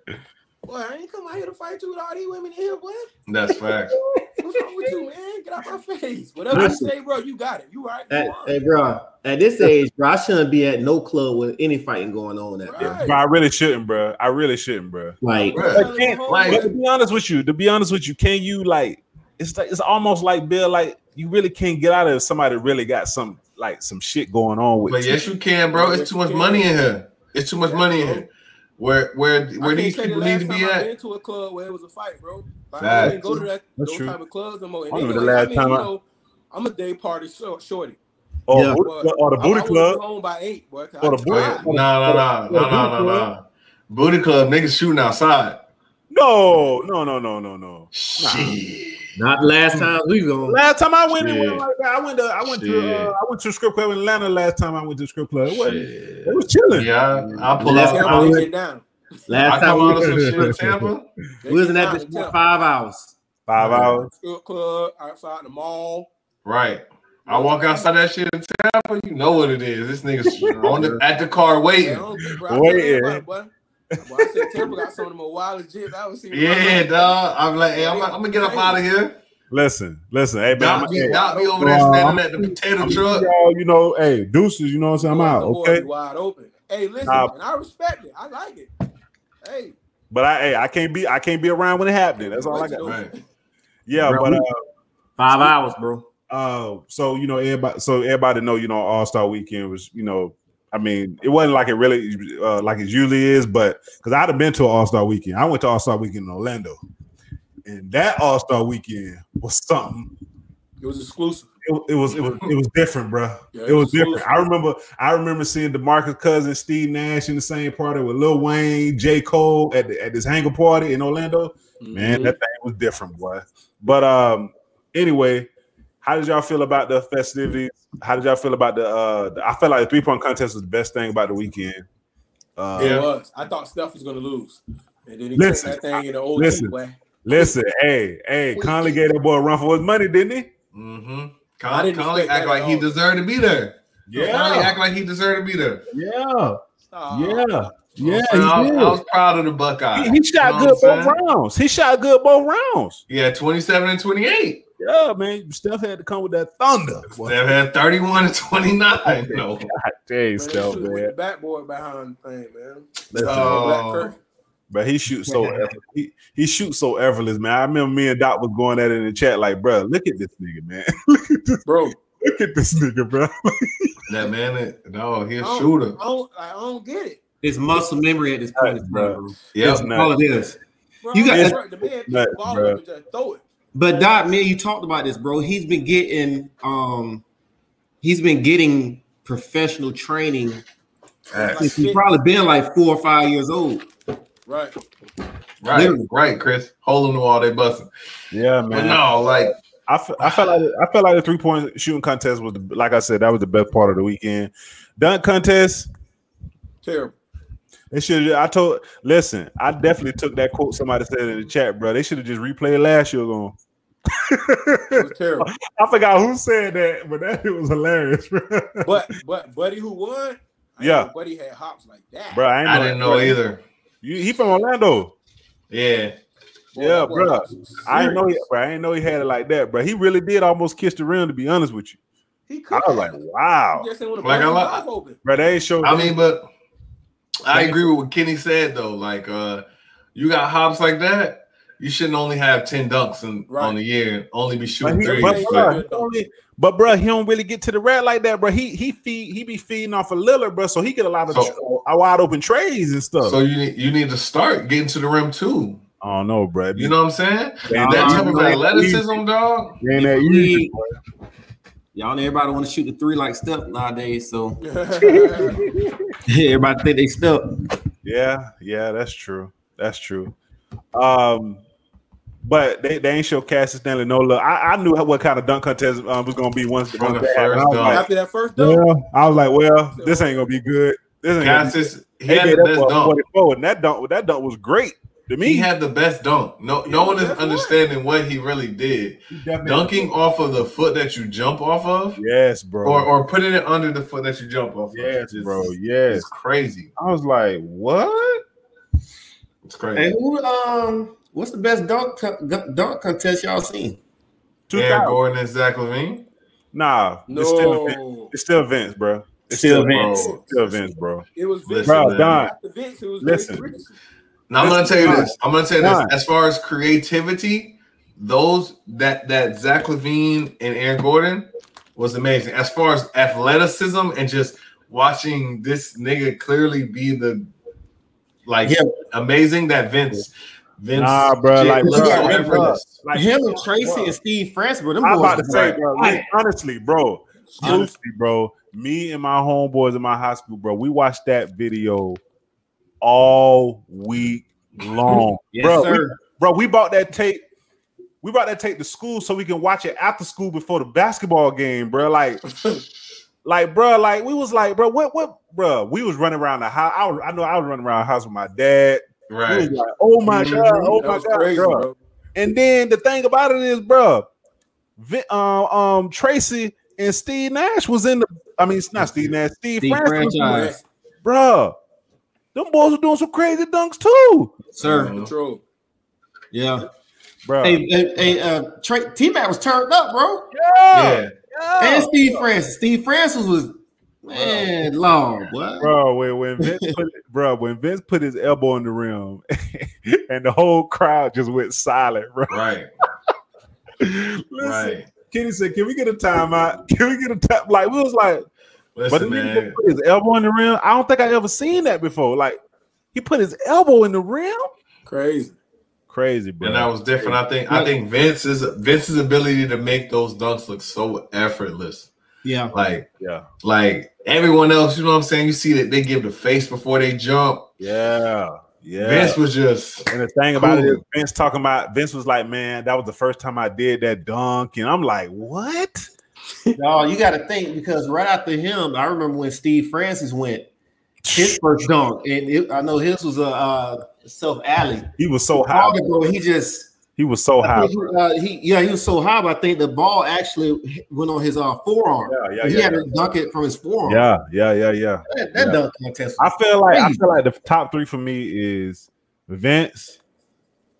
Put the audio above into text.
Boy, I ain't come out here to fight you with all these women in here, boy. That's facts. What's wrong with you, man? Get out my face. Whatever Listen, you say, bro, you got it. You right. At, hey, bro. At this age, bro, I shouldn't be at no club with any fighting going on at right. Bro, I really shouldn't, bro. I really shouldn't, bro. Like, bro. Can't, like, but to be honest with you, to be honest with you, can you like? It's like it's almost like Bill, like you really can't get out of if somebody really got some like some shit going on with. But you. yes, you can, bro. It's too much money in here. It's too much money in here where where where these people need to be I at. Been to a club where it was a fight, bro. Like, I didn't go to that That's those true. type of clubs no more. And I remember anyway, the last I mean, time you know, I... am a day party short, shorty. Or, yeah. or, or the booty I, club. I home by eight, boy. Or the booty. No, no, no, no, no, no, no. Booty club niggas shooting outside. No, no, no, no, no, no. Shit. Not last time we going. Last time I went, went like I went to I went Shit. to uh, I went to a strip club in Atlanta. Last time I went to a strip club, it was, it was chilling. Yeah, I pull last out. I went, down. Last I time we some shit in Tampa, we was in that bitch for five hours. Five hours. Strip club outside the mall. Right. I walk outside that shit in Tampa. You know what it is. This nigga's on the, at the car waiting. Yeah, bro, waiting. well, I said Temple got some of the more wildest jits I ever seen. Yeah, dog. I'm like, hey, I'm, I'm, gonna get up out of here. Listen, listen, hey, man. Not me, not me over there standing uh, at the potato I'm, truck. Y'all, you know, hey, deuces, you know what I'm saying? I'm out, okay? Wide open. Hey, listen, nah, and I respect it. I like it. Hey. But I, hey, I can't be, I can't be around when it happened. That's all I got. Right. Yeah, bro, but uh, five hours, bro. Uh, so you know, everybody, so everybody know, you know, All Star Weekend was, you know, I mean, it wasn't like it really uh, like it usually is, but because I'd have been to All Star Weekend, I went to All Star Weekend in Orlando, and that All Star Weekend was something. It was exclusive. it, it, was it was it was different, bro. Yeah, it, it, was, was different. Cool. I remember I remember seeing Demarcus Cousins, Steve Nash in the same party with Lil Wayne, J Cole at the, at this hangar party in Orlando. Mm-hmm. Man, that thing was different, boy. But um, anyway, how did y'all feel about the festivities? How did y'all feel about the? uh the, I felt like the three point contest was the best thing about the weekend. Uh, yeah, it was. I thought Steph was gonna lose, and then he listen, that thing I, in the old listen, way. Listen, hey, hey, Conley gave that boy a run for his money, didn't he? Mm-hmm. Con- Conley act like he deserved to be there. Yeah, Conley act like he deserved to be there. Yeah, Aww. yeah. Yeah, so Uh, I, I, was proud of the Buckeye. He, he shot you know good both rounds. He shot good both rounds. Yeah, 27 and 28. Yeah, man. Steph had to come with that thunder. Steph had 31 and 29. Oh, no. God dang, Steph, man. man. The backboard behind thing, man. Oh, Uh, but he shoots so he, he shoots so effortless, man. I remember me and Doc was going at it in the chat, like, bro, look at this nigga, man. look at this bro. Look at this nigga, bro. that man, it, no, he's a shooter. I don't, I don't get it. It's muscle memory at this point, nuts, bro. Yeah, that's all it is. Bro, you got bro, the man nuts, ball bro. Just throw it. But Doc, man, you talked about this, bro. He's been getting, um, he's been getting professional training. Like he's shit. probably been like four or five years old. Right. Right. Literally. Right, Chris. Holding the wall, they busting. Yeah, man. But no, like I, f- I felt like I felt like the three point shooting contest was the, like I said that was the best part of the weekend. Dunk contest, terrible. They should. I told. Listen, I definitely took that quote somebody said in the chat, bro. They should have just replayed last year. Going. terrible. I forgot who said that, but that it was hilarious, bro. But but buddy who won? I yeah, buddy had hops like that, bro. I, I didn't know bro. either. You, he from Orlando. Yeah. Boy, yeah, boy, bro. I didn't know. He, bro, I didn't know he had it like that, bro. He really did almost kiss the rim. To be honest with you, he could. I was like, wow. Like a lot, bro. They ain't showed. I mean, but. I agree with what Kenny said though. Like, uh, you got hops like that, you shouldn't only have ten dunks in, right. on the year and only be shooting but he, threes. But, but, but bro, he don't really get to the red like that, bro. He he feed he be feeding off of Lillard, bro. So he get a lot of so, tra- wide open trades and stuff. So you need, you need to start getting to the rim too. I don't know, bro. You know what I'm saying? Uh-huh. Man, that type of athleticism, easy. dog. Man, that easy, Y'all know everybody want to shoot the three like Steph nowadays, so everybody think they Steph. Yeah, yeah, that's true. That's true. Um, but they, they ain't show Cassius Stanley no love. I, I knew what kind of dunk contest um, was gonna be once the first like, after that first dunk. Well, I was like, well, this ain't gonna be good. This ain't Cassius be good. he had the best dunk. And that dunk that dunk was great. To me, he had the best dunk. No, no one is understanding what he really did. He Dunking off of the foot that you jump off of. Yes, bro. Or, or putting it under the foot that you jump off. Yes, of. bro. Yes, it's crazy. I was like, what? It's crazy. Hey, who, um, what's the best dunk co- dunk contest y'all seen? Aaron Gordon and Zach Levine. Nah, no. it's still Vince, it's still Vince bro. It's still, still Vince. Bro. Still Vince, bro. It was Vince. Bro, Don. Vince, it was listen. Vince now I'm gonna tell you this. I'm gonna tell you this. As far as creativity, those that that Zach Levine and Aaron Gordon was amazing. As far as athleticism and just watching this nigga clearly be the like yeah. amazing that Vince. Vince, nah, bro, J- like, bro, like, bro, like him and Tracy bro. and Steve France, bro. Them I'm about to say, bro, like, honestly, bro, honestly, bro, me and my homeboys in my high school, bro, we watched that video all week long. yes, bro, sir. We, bro, we bought that tape. We brought that tape to school so we can watch it after school before the basketball game, bro. Like, like, bro, like we was like, bro, what, what, bro? We was running around the house. I, was, I know I was running around the house with my dad. Right. We like, oh my mm-hmm. god, oh that my god, crazy, bro. bro. And then the thing about it is, bro, um, um, Tracy and Steve Nash was in the. I mean, it's not Steve Nash, Steve, Steve Francis, franchise. bro. Them boys are doing some crazy dunks too, sir. Control. Yeah, bro. Hey, hey, hey uh, Tra- T Mac was turned up, bro. Yeah. yeah. And Steve yeah. Francis. Steve Francis was man, bro. long, boy. Bro, when, when Vince put, bro, when Vince put his elbow in the rim, and the whole crowd just went silent, bro. Right. Listen, right. Kenny said, "Can we get a timeout? Can we get a time?" Like we was like. Listen, but the man. nigga put his elbow in the rim. I don't think I ever seen that before. Like he put his elbow in the rim. Crazy. crazy, bro. And that was different. I think I think Vince's Vince's ability to make those dunks look so effortless. Yeah. Like yeah, like everyone else, you know what I'm saying? You see that they give the face before they jump. Yeah. Yeah. Vince was just and the thing about cool. it is Vince talking about Vince was like, man, that was the first time I did that dunk, and I'm like, what? no, you got to think because right after him, I remember when Steve Francis went his first dunk, and it, I know his was a uh, self alley. He was so high, bro. He just he was so I high. He, uh, he, yeah, he was so high. But I think the ball actually went on his uh, forearm. Yeah, yeah, he yeah, had yeah. to dunk it from his forearm. Yeah, yeah, yeah, yeah. That, that yeah. dunk contest. I feel like I feel like the top three for me is Vince,